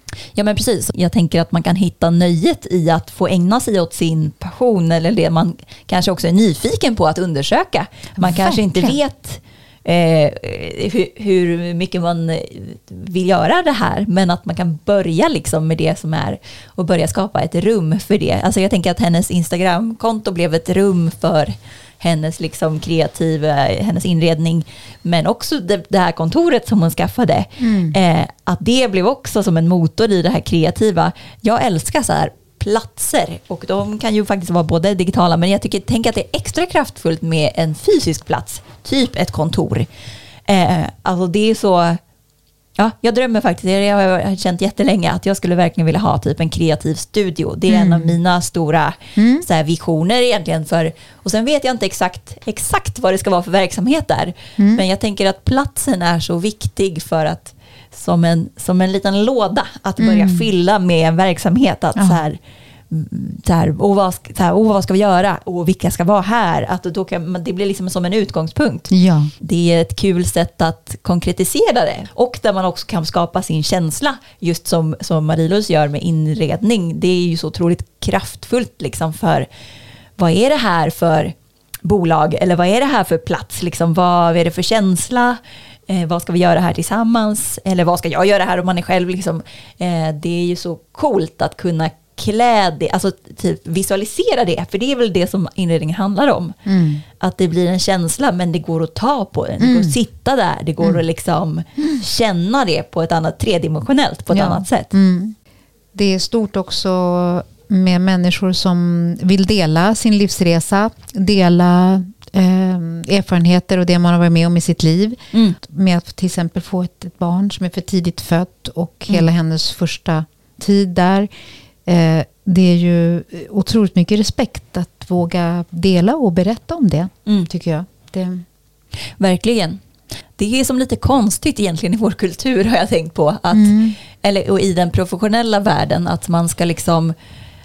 Ja men precis. Jag tänker att man kan hitta nöjet i att få ägna sig åt sin passion eller det man kanske också är nyfiken på att undersöka. Man kanske inte Verkligen. vet eh, hur, hur mycket man vill göra det här men att man kan börja liksom med det som är och börja skapa ett rum för det. Alltså jag tänker att hennes Instagramkonto blev ett rum för hennes liksom kreativa, hennes inredning, men också det, det här kontoret som hon skaffade. Eh, att det blev också som en motor i det här kreativa. Jag älskar så här platser och de kan ju faktiskt vara både digitala men jag tycker, tänk att det är extra kraftfullt med en fysisk plats, typ ett kontor. Eh, alltså det är så, ja, jag drömmer faktiskt, det har jag känt jättelänge, att jag skulle verkligen vilja ha typ en kreativ studio. Det är en av mina stora så här, visioner egentligen. För, och sen vet jag inte exakt, exakt vad det ska vara för verksamhet där. Men jag tänker att platsen är så viktig för att som en, som en liten låda att börja fylla med en verksamhet. Att så här, mm, så här, och vad, ska- så här, och vad ska vi göra? Och vilka ska vara här? Att då kan, det blir liksom som en utgångspunkt. Ja. Det är ett kul sätt att konkretisera det. Och där man också kan skapa sin känsla, just som, som Marie-Louise gör med inredning. Det är ju så otroligt kraftfullt liksom för vad är det här för bolag eller vad är det här för plats? Liksom, vad är det för känsla? Eh, vad ska vi göra här tillsammans? Eller vad ska jag göra här om man är själv? Liksom? Eh, det är ju så coolt att kunna klä det, alltså typ visualisera det, för det är väl det som inredningen handlar om. Att det blir en känsla, men det går att ta på den, det går att sitta där, det går att liksom känna det på ett annat, tredimensionellt på ett Ja. annat sätt. Mm. Det är stort också med människor som vill dela sin livsresa, dela eh, erfarenheter och det man har varit med om i sitt liv. Mm. Med att till exempel få ett, ett barn som är för tidigt fött och Mm. hela hennes första tid där. Eh, det är ju otroligt mycket respekt att våga dela och berätta om det, Mm. tycker jag. Det, Verkligen. Det är som lite konstigt egentligen i vår kultur har jag tänkt på. Att, Mm. Eller och i den professionella världen att man ska liksom